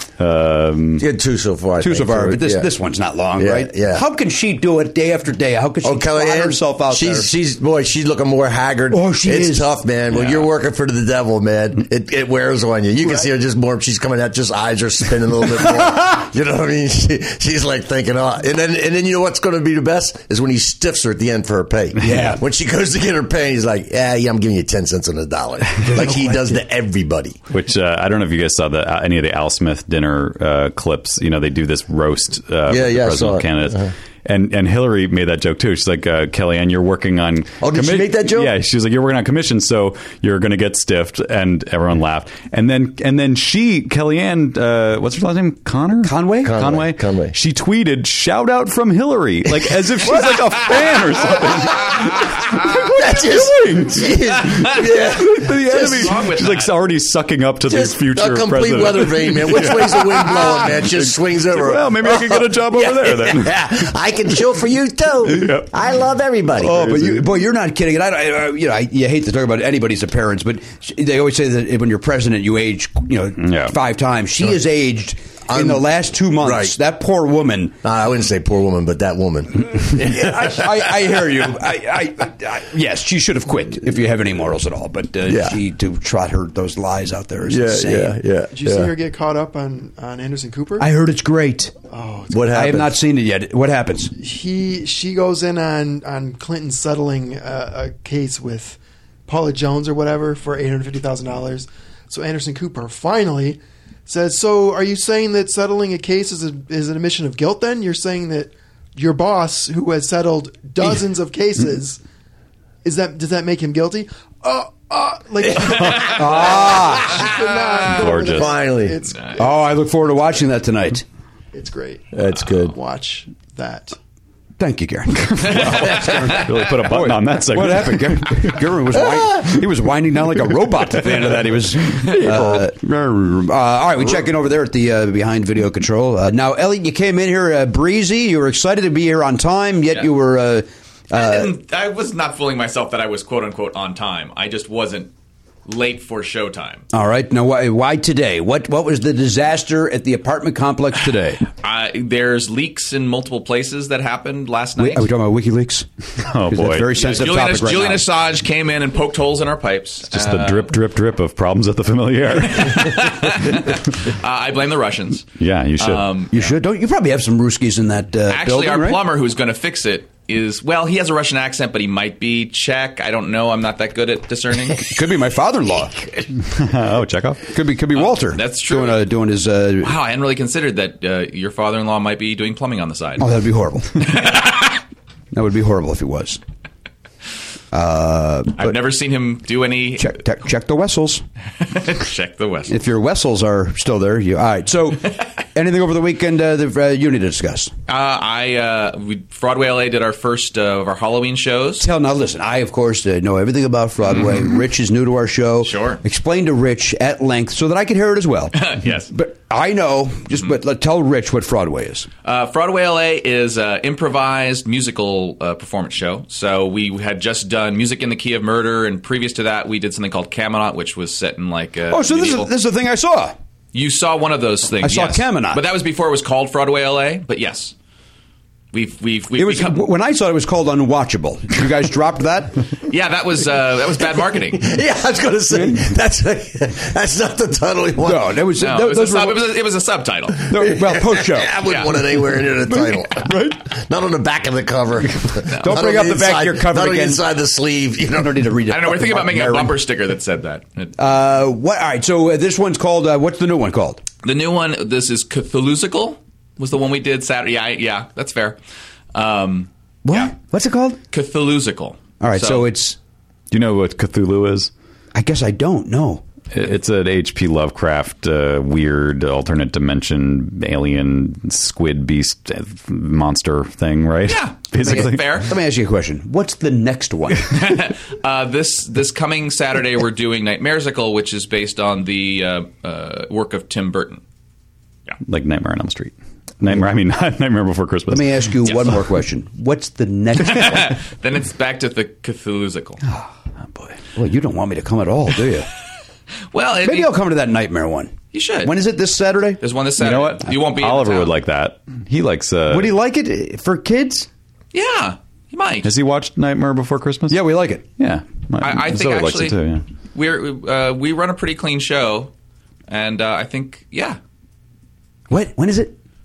um, You had two so far. I Two so think. far. But this, Yeah. this one's not long, Yeah, right? yeah. How can she do it day after day? How can she Oh, trot Kellyanne, herself out she's there? she's boy, she's looking more haggard. Oh, she it's is. tough, man. When you're working for the devil, man, it, it wears on you. You can see her just more. She's coming out, just eyes are spinning a little bit more. you know what I mean? She, she's like thinking, oh, and then and then you know what's going to be the best is when he stiffs her at the end for her pay. Yeah. when she goes to get her pay, he's like, yeah, yeah, I'm giving you ten cents on the dollar, like he does to everybody. Which uh, I don't know if you guys saw the uh, any of the Al Smith dinner uh, clips. You know, they do this roast. Uh, Yeah, with yeah, I the saw presidential it. candidates. Uh-huh. And and Hillary made that joke too. She's like, uh, Kellyanne, you're working on. Oh, did she make that joke? Yeah, she was like, you're working on commission, so you're going to get stiffed. And everyone laughed. And then and then she, Kellyanne, uh, what's her last name? Connor Conway? Conway. Conway, Conway. She tweeted, "Shout out from Hillary," like as if she's like a fan or something. That's just, Jeez. yeah. the enemy. wrong with she's like that? already sucking up to this Just future a complete president. weather vane, man. Which way's the wind blowing, man? It Just swings over. Well, maybe I could get a job over there then. Yeah. I can chill for you too. Yep. I love everybody. Oh, but you, boy, you're not kidding. And I, I, I- you know, I, you hate to talk about anybody's appearance, but sh- they always say that when you're president, you age, you know, Yeah. five times. She has aged in I'm- the last two months. Right. That poor woman. Nah, I wouldn't say poor woman, but that woman. I, I, I hear you. I, I, I, yes, she should have quit if you have any morals at all. But uh, Yeah. she to trot her those lies out there is insane. yeah. Did you see her get caught up on, on Anderson Cooper? I heard it's great. Oh. What happened? I have not seen it yet. What happens? he she goes in on on Clinton settling uh, a case with Paula Jones or whatever for eight hundred fifty thousand dollars. So Anderson Cooper finally says, "So are you saying that settling a case is a, is an admission of guilt? Then you're saying that your boss, who has settled dozens of cases, is that does that make him guilty?" Uh, uh, like she could Ah. not go over the- Gorgeous. Finally. it's Oh, I look forward to watching that tonight. it's great. That's good. Watch that. Thank you, Karen. really put a button on that segment. What happened? Gar- Garmin was Ah! wind- he was winding down like a robot at the end of that. He was. Uh, uh, all right, we check in over there at the uh, behind video control. Uh, now, Elliot, you came in here uh, breezy. You were excited to be here on time, yet Yeah. you were. Uh, I, didn't, I was not fooling myself that I was quote unquote on time. I just wasn't late for showtime. all right. Now, why, why today? What what was the disaster at the apartment complex today? I, there's leaks in multiple places that happened last Wait, night. Are we talking about WikiLeaks? Oh, 'Cause that's boy. very sensitive Julian, topic right Julian now. Assange came in and poked holes in our pipes. Just Uh, the drip, drip, drip of problems at the familiar. uh, I blame the Russians. yeah, you should. you should. Don't you probably have some Ruskies in that uh, Actually, building? our right? plumber who's going to fix it is well, he has a Russian accent, but he might be Czech. I don't know. I'm not that good at discerning. could be my father-in-law. oh, check off. Could be could be Walter. that's true. Doing, uh, doing his. Uh, wow, I hadn't really considered that uh, your father-in-law might be doing plumbing on the side. Oh, that'd be horrible. that would be horrible if it was. Uh, I've never seen him do any check, check, check the Wessels. check the West. If your Wessels are still there, you all right. So, anything over the weekend uh, that uh, you need to discuss? Uh, I uh, we, Broadway LA did our first uh, of our Halloween shows. Tell now. Listen, I of course uh, know everything about Broadway. Rich is new to our show. Mm-hmm. Sure. Explain to Rich at length so that I can hear it as well. Yes. But I know just. But let, tell Rich what Broadway is. Uh, Broadway LA is an improvised musical uh, performance show. So we had just done Music in the Key of Murder, and previous to that, we did something called Camelot, which was set in like. Uh, oh, so this is medieval- this is the thing I saw. You saw one of those things. I saw yes. Camelot. but that was before it was called Broadway LA. But yes, we've we've, we've It was become- when I saw it. It was called unwatchable. You guys dropped that. yeah, that was uh, that was bad marketing. Yeah, I was going to say that's that's not the title we want. No, that was. No, that- it, was a those were- sub, it, was a, it was a subtitle. No, well, post show. I wouldn't Yeah. want it anywhere near the title. right? Not on the back of the cover. Not on bring up the back of inside- your cover Not on the again. inside the sleeve. You I know. don't need to read it. I don't know. We're thinking about making a bumper sticker that said that. Uh, what? All right. So uh, this one's called. Uh, what's the new one called? The new one, this is Cthulhusical, was the one we did Saturday. Yeah, I- yeah, that's fair. Um, What? Yeah. What's it called? Cthulhusical. All right. So, it's. Do you know what Cthulhu is? I guess I don't know. It's an H.P. Lovecraft uh, weird alternate dimension alien squid beast uh, monster thing, right? Yeah. basically. Fair. Let me ask you a question. What's the next one? Uh, this this coming Saturday, we're doing Nightmaresical, which is based on the uh, uh, work of Tim Burton. Like Nightmare on Elm Street. Nightmare. I mean, not Nightmare Before Christmas. Let me ask you one more question. What's the next one? Then it's back to the Cthulhusical. Oh, Well, you don't want me to come at all, do you? Well, it, Maybe I'll come to that nightmare one. You should. When is it? This Saturday? There's one this you Saturday. know what? You won't be. in Oliver town. would like that. He likes. Uh, Would he like it uh, for kids? Yeah, he might. has he watched Nightmare Before Christmas? Yeah, we like it. Yeah. My- I, I think Zoe likes actually it too. Yeah. we're uh, we run a pretty clean show, and uh, I think yeah, What? When is it?